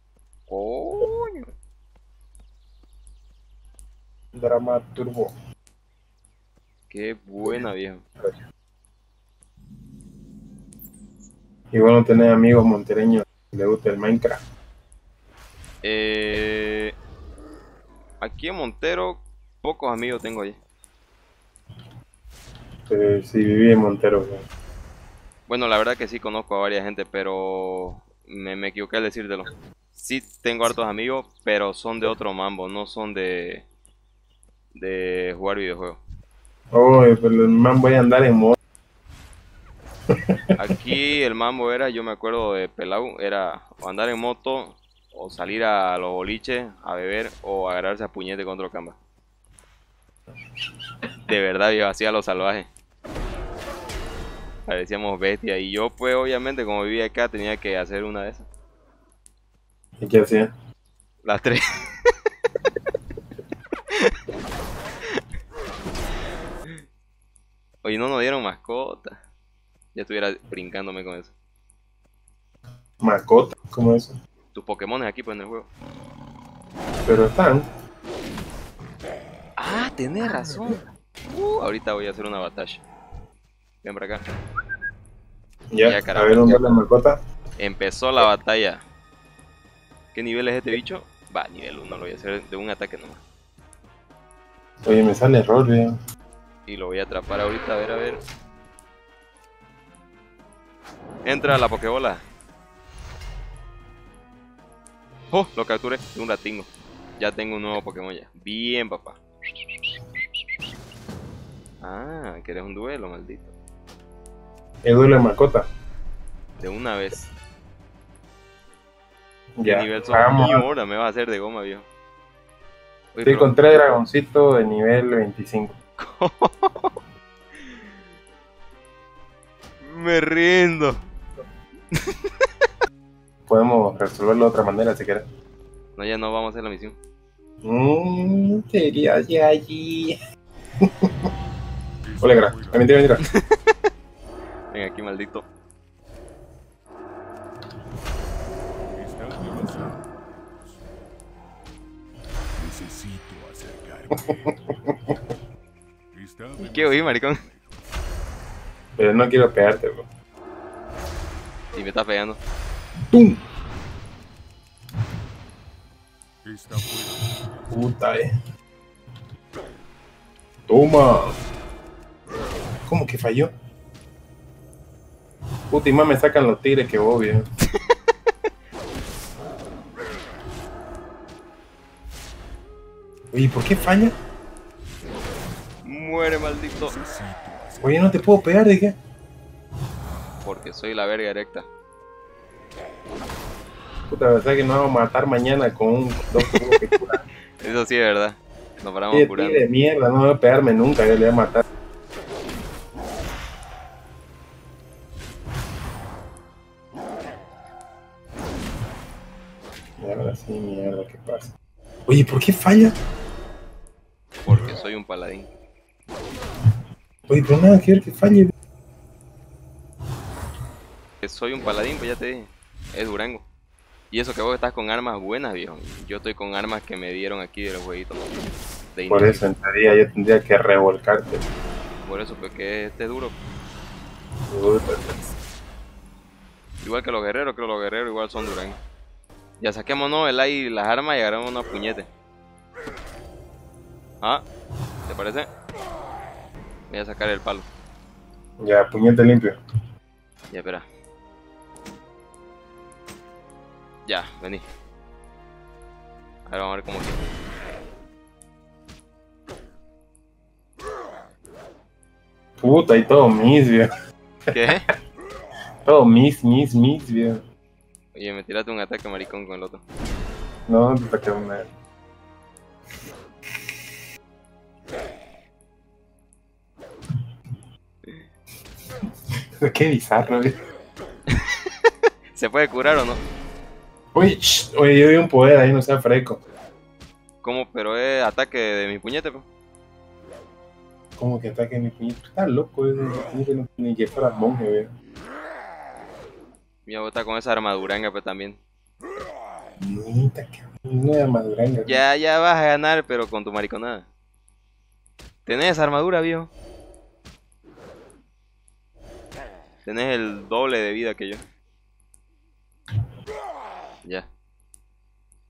Coño. Drama turbo. Qué buena, viejo. Y vos no tenés amigos montereños que le guste el Minecraft. Eh, aquí en Montero, pocos amigos tengo allí. Eh, si viví en Montero. Bueno, la verdad que sí conozco a varias gente, pero me, me equivoqué al decírtelo. Sí tengo hartos amigos, pero son de otro mambo, no son de de jugar videojuegos. Oye, pero el voy a andar en moto. Aquí el mambo era, yo me acuerdo de Pelau, era o andar en moto o salir a los boliches a beber o agarrarse a puñete contra el camba. De verdad, yo hacía lo salvaje. Parecíamos bestia y yo pues obviamente como vivía acá tenía que hacer una de esas. ¿Y qué hacía? Las tres. Oye, no nos dieron mascota. Ya estuviera brincándome con eso. Mascota, ¿cómo eso? Tus Pokémon aquí pues en el juego. Pero están. Ah, tenés razón. Uh, ahorita voy a hacer una batalla. Ven para acá. Ya, Ya, a ver, ya. la mascota. Empezó la batalla. ¿Qué nivel es este bicho? Va, nivel 1, lo voy a hacer de un ataque nomás. Oye, me sale error, viejo. Y lo voy a atrapar ahorita, a ver, a ver. Entra a la Pokébola. Oh, lo capturé de un ratingo. Ya tengo un nuevo Pokémon ya. Bien, papá. Ah, querés un duelo, maldito. Es duele mascota. De una vez. ¿Qué Ya, nivel sos? hagamos. Ni hora me va a hacer de goma, viejo. Estoy pero- con tres dragoncitos de nivel 25. Me rindo. Podemos resolverlo de otra manera si quieres. No, ya no vamos a hacer la misión. Mmm, sería de allí. Hola, gra. Mentira, mentira. Ven aquí, maldito. Acercarme. Está ¿Qué oí, maricón? Pero no quiero pegarte, bro. Y me está pegando. ¡Tum! Está fuera. Puta, eh. Toma. ¿Cómo que falló? Puta, y más me sacan los tigres que vos, Oye, ¿por qué falla? Muere, maldito. Oye, no te puedo pegar, ¿de qué? Porque soy la verga erecta. Puta, verdad que nos vamos a matar mañana con un dos que. Eso sí es verdad. Nos paramos Oye, curando. tigre de mierda, no va a pegarme nunca, yo le voy a matar. Mierda, sí, mierda, ¿qué pasa? Oye, ¿por qué falla? Porque soy un paladín. Oye, pero nada que ver que falle. Que Soy un paladín, pues ya te dije. Es Durango. Y eso que vos estás con armas buenas, viejo. Yo estoy con armas que me dieron aquí de los jueguitos. De Por eso, en teoría, yo tendría que revolcarte. Por eso, porque este es duro. Puta, Igual que los guerreros, creo que los guerreros igual son Durango. Ya saquémonos el aire y las armas y agarremos unos puñetes. ¿Ah? ¿Te parece? Voy a sacar el palo. Ya, puñete limpio. Ya, espera. Ya, vení. Ahora vamos a ver cómo queda. Puta, y todo mis, viejo. ¿Qué? Todo mis, mis, mis, viejo. Oye, me tiraste un ataque maricón con el otro. No, puta que una. Qué bizarro, viejo. ¿Se puede curar o no? Sh, oye, yo vi un poder ahí, no sea freco. ¿Cómo? Pero es ataque de mi puñete, pues. Como que ataque mi puñito. Está loco, puñete no- ni que fuera monje. Mira, vos estás con esa armaduranga, pues también. Nita, que no es maduranga. Ya, ya vas a ganar, pero con tu mariconada. Tenés armadura, viejo. Tenés el doble de vida que yo. Ya.